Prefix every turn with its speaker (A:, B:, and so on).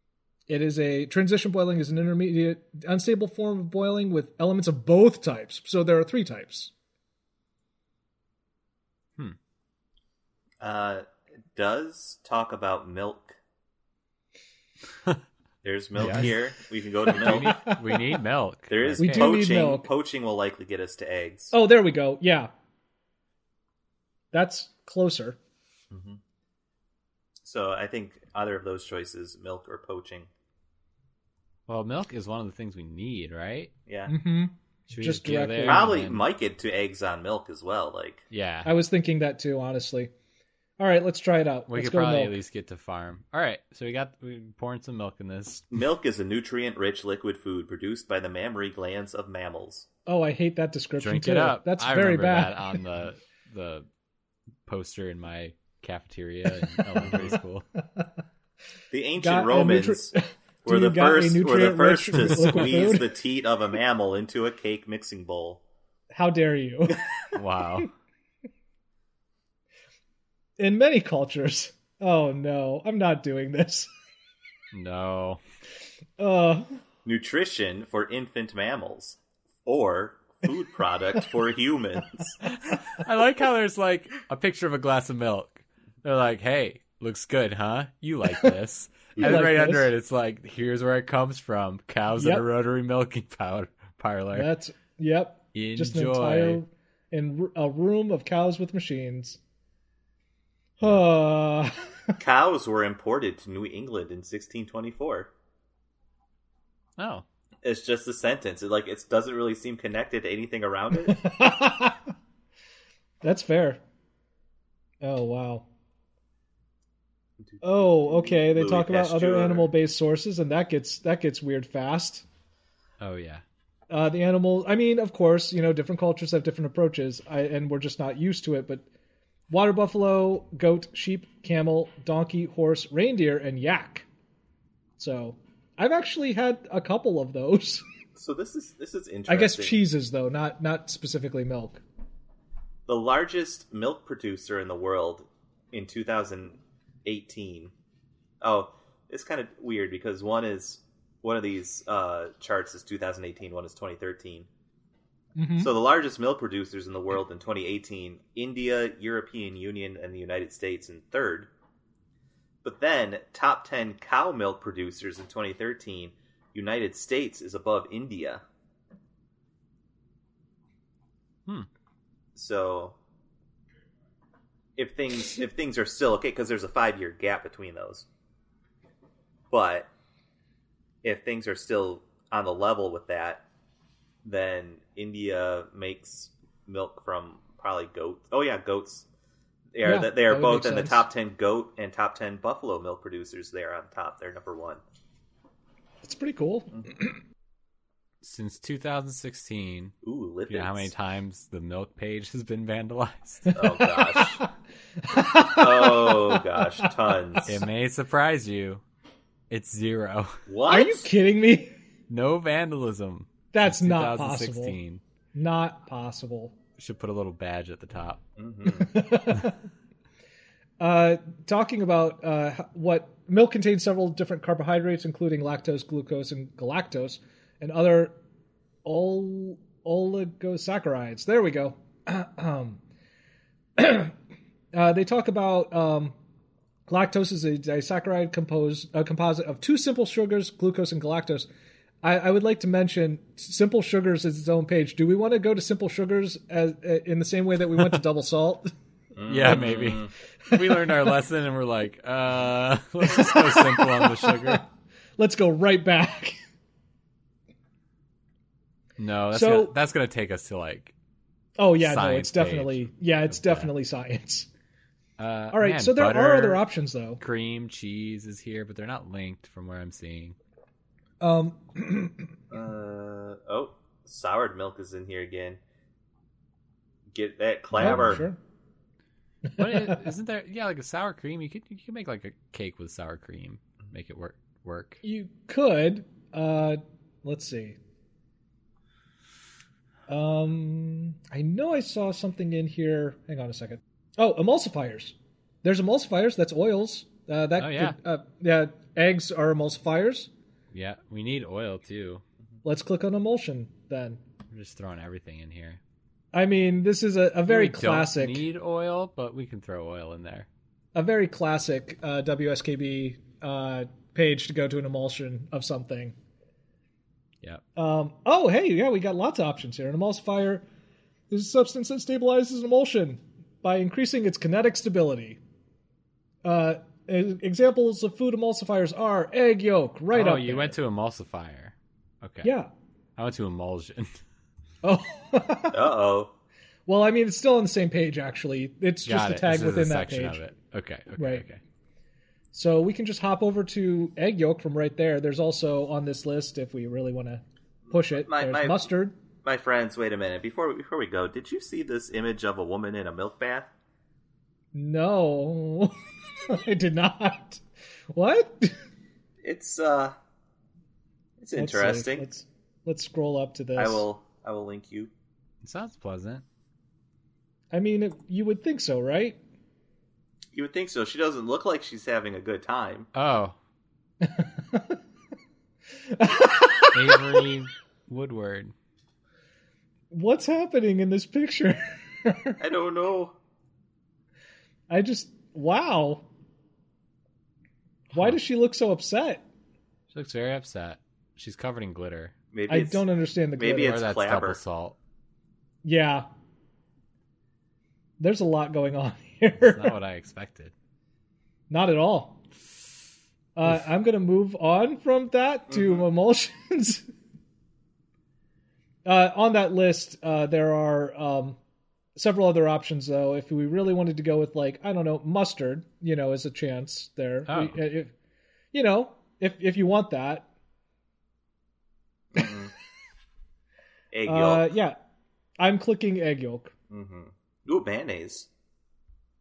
A: It is a transition boiling is an intermediate unstable form of boiling with elements of both types. So there are three types.
B: Uh, it does talk about milk. There's milk
C: Yes.
B: here. We can go to milk.
C: we need milk.
B: There is
A: We
C: Okay.
A: do need
B: poaching.
A: milk.
B: Poaching will likely get us to eggs.
A: Oh, there we go. Yeah. That's closer.
B: So I think either of those choices, milk or poaching.
C: Well, milk is one of the things we need, right?
B: Yeah.
A: Mm-hmm.
C: Should we
A: Just
C: go
A: directly.
C: there and
B: Probably
C: then-
B: might get to eggs on milk as well. Like
C: Yeah,
A: I was thinking that too, honestly. All right, let's try it out.
C: we
A: let's
C: could
A: go
C: probably at
A: milk.
C: least get to farm. All right, so we got we pouring some milk in this.
B: milk is a nutrient-rich liquid food produced by the mammary glands of mammals.
A: Oh, I hate that description
C: Drink
A: too.
C: it up.
A: That's
C: I
A: very
C: remember
A: bad.
C: That on the the poster in my cafeteria in elementary school.
B: The ancient
A: Got a
B: Romans
A: nutri-
B: were the
A: you got a
B: first were the first
A: nutrient-rich
B: to
A: liquid
B: squeeze
A: food?
B: the teat of a mammal into a cake mixing bowl.
A: How dare you?
C: Wow.
A: in many cultures. Oh no, I'm not doing this.
C: No.
A: Uh,
B: Nutrition for infant mammals or food product for humans.
C: I like how there's like a picture of a glass of milk. They're like, "Hey, looks good, huh? You like this?"
A: You
C: and then
A: like
C: right
A: this?
C: under it, it's like, "Here's where it comes from: cows in
A: Yep.
C: a rotary milking power parlor."
A: that's yep.
C: Enjoy.
A: Just an entire in r- a room of cows with machines. Uh,
B: Cows were imported to New England in 1624.
C: Oh,
B: It's just a sentence. It, like it doesn't really seem connected to anything around it.
A: That's fair. Oh wow. Oh, okay. They
B: Louis
A: talk about other
B: Pasteur.
A: animal-based sources, and that gets that gets weird fast.
C: oh yeah.
A: Uh, the animal. I mean, of course, you know, different cultures have different approaches, I, and we're just not used to it. But water buffalo, goat, sheep, camel, donkey, horse, reindeer, and yak. So, I've actually had a couple of those.
B: So this is this is interesting.
A: I guess cheeses, though, not not specifically milk.
B: the largest milk producer in the world in 2018. Oh, it's kind of weird because one is one of these uh, charts is 2018, one is 2013.
A: Mhm.
B: So the largest milk producers in the world in 2018, India, European Union, and the United States in third. But then top 10 cow milk producers in 2013, United States is above India.
C: Hmm.
B: So if things if things are still okay because there's a 5 year gap between those. But if things are still on the level with that, then India makes milk from probably goats. Oh yeah, goats. They are
A: Yeah,
B: they are
A: that would
B: both
A: make
B: in the
A: sense.
B: top ten goat and top ten buffalo milk producers. They are on top. They're number one.
A: It's pretty cool.
C: Since 2016,
B: Ooh, lipids.
C: you know how many times the milk page has been vandalized?
B: Oh gosh. oh gosh, tons.
C: it may surprise you. It's zero.
B: What?
A: Are you kidding me?
C: No vandalism.
A: That's
C: since
A: not possible.
C: 2016.
A: Not possible.
C: Should put a little badge at the top.
B: Mhm.
A: uh, talking about uh, h- what milk contains several different carbohydrates, including lactose, glucose, and galactose, and other ol- oligosaccharides. There we go. uh, they talk about um, lactose is a disaccharide composed a composite of two simple sugars, glucose and galactose. I, I would like to mention simple sugars is its own page. Do we want to go to simple sugars as, uh, in the same way that we went to double salt?
B: Mm-hmm.
C: Yeah, maybe. we learned our lesson and we're like, uh, let's just go simple on the sugar.
A: Let's go right back.
C: No, that's
A: So-
C: gonna, that's gonna take us to like.
A: Oh yeah, no,
C: Science
A: it's definitely yeah, it's definitely science.
C: Uh,
A: All right,
C: man,
A: so there
C: butter,
A: are other options though.
C: Cream cheese is here, but they're not linked from where I'm seeing.
A: Um,
B: Uh, oh, soured milk is in here again. Get that clamor.
A: oh, sure.
C: But it, isn't there? Yeah, like a sour cream. You could you could make like a cake with sour cream. Make it work work.
A: You could. Uh, let's see. Um, I know I saw something in here. Hang on a second. Oh, emulsifiers. There's emulsifiers. That's oils. Uh, that
C: Oh, yeah.
A: Could, uh, yeah. Eggs are emulsifiers.
C: Yeah, we need oil too.
A: Let's click on emulsion then.
C: We're just throwing everything in here.
A: I mean, this is a, a very
C: We don't
A: classic.
C: Need oil, but we can throw oil in there.
A: a very classic uh, WSKB uh, page to go to an emulsion of something.
C: Yeah.
A: Um, oh, hey, yeah, we got lots of options here. An emulsifier is a substance that stabilizes an emulsion by increasing its kinetic stability. Uh, e- examples of food emulsifiers are egg yolk, right
C: oh,
A: up.
C: you
A: there.
C: went to emulsifier. Okay.
A: yeah.
C: I went to emulsion.
A: Oh,
B: Uh oh.
A: well, I mean, it's still on the same page. Actually, it's just
C: Got
A: a
C: it.
A: tag
C: This is
A: within
C: a
A: that
C: section
A: page.
C: of it. Okay. Okay.
A: Right.
C: Okay.
A: So we can just hop over to egg yolk from right there. There's also on this list, if we really want to push it,
B: My-
A: there's
B: my-
A: mustard.
B: My friends, wait a minute. Before before we go, did you see this image of a woman in a milk bath?
A: No, I did not. What?
B: It's uh, it's
A: Let's see.
B: interesting.
A: Let's, let's scroll up to this.
B: I will I will link you.
C: It sounds pleasant.
A: I mean, it, you would think so, right?
B: You would think so. She doesn't look like she's having a good time.
C: Oh. Avery Woodward.
A: What's happening in this picture?
B: I don't know.
A: I just wow. Why does she look so upset?
C: She looks very upset. She's covered in glitter.
B: Maybe
A: I
B: it's,
A: don't understand the
B: maybe
A: glitter.
B: it's-
C: or that's
B: clabber.
C: double salt.
A: Yeah, there's a lot going on
C: That's
A: here.
C: not what I expected.
A: Not at all. Uh, I'm going to move on from that to
B: Mm-hmm.
A: emulsions. uh, on that list, uh, there are um, several other options, though. If we really wanted to go with, like, I don't know, mustard, you know, is a chance there.
C: Oh.
A: We- if, you know, if if you want that,
B: mm-hmm. Egg
A: uh,
B: yolk.
A: yeah, I'm clicking egg yolk.
B: hmm Ooh, mayonnaise.